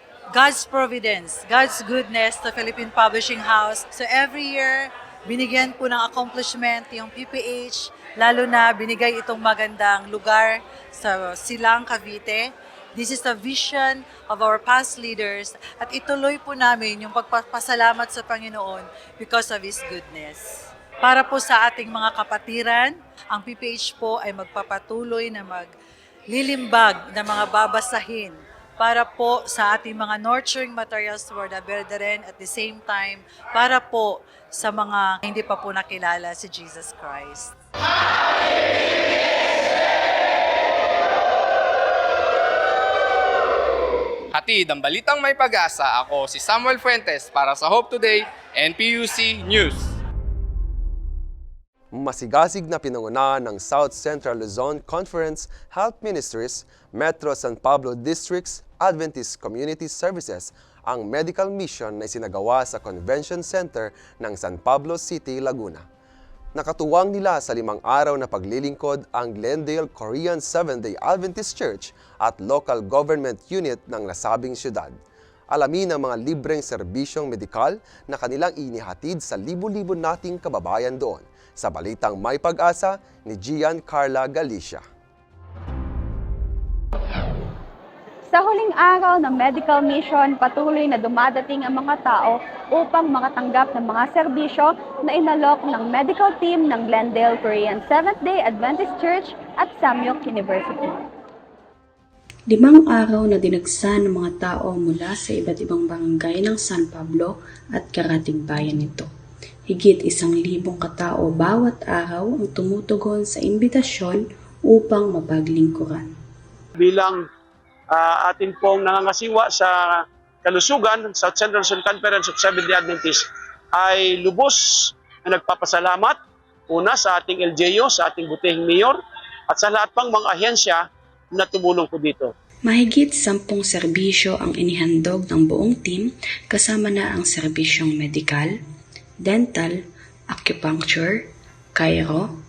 God's providence, God's goodness to Philippine Publishing House. So every year, binigyan po ng accomplishment yung PPH, lalo na binigay itong magandang lugar sa Silang, Cavite. This is the vision of our past leaders at ituloy po namin yung pagpapasalamat sa Panginoon because of His goodness. Para po sa ating mga kapatiran, ang PPH po ay magpapatuloy na maglilimbag ng mga babasahin para po sa ating mga nurturing materials for the brethren at the same time para po sa mga hindi pa po nakilala si Jesus Christ. Hatid ang balitang may pag-asa. Ako si Samuel Fuentes para sa Hope Today and PUC News. Masigasig na pinangunahan ng South Central Luzon Conference Health Ministries, Metro San Pablo Districts, Adventist Community Services ang medical mission na isinagawa sa Convention Center ng San Pablo City, Laguna. Nakatuwang nila sa limang araw na paglilingkod ang Glendale Korean Seventh-day Adventist Church at local government unit ng nasabing syudad. Alamin ang mga libreng serbisyong medikal na kanilang inihatid sa libo-libo nating kababayan doon sa balitang may pag-asa ni Gian Carla Galicia. Sa huling araw ng medical mission, patuloy na dumadating ang mga tao upang makatanggap ng mga serbisyo na inalok ng medical team ng Glendale Korean Seventh-day Adventist Church at Samyuk University. Limang araw na dinagsa ng mga tao mula sa iba't ibang barangay ng San Pablo at karating bayan nito. Higit isang libong katao bawat araw ang tumutugon sa imbitasyon upang mapaglingkuran. bilang ah, atin pong nangangasiwa sa kalusugan sa Central Luzon Conference of Seventh-day Adventists ay lubos na nagpapasalamat una sa ating LGU, sa ating butihing mayor at sa lahat pang mga ahensya na tumulong po dito. Mahigit sampung serbisyo ang inihandog ng buong team kasama na ang serbisyong medikal, dental, acupuncture, chiro,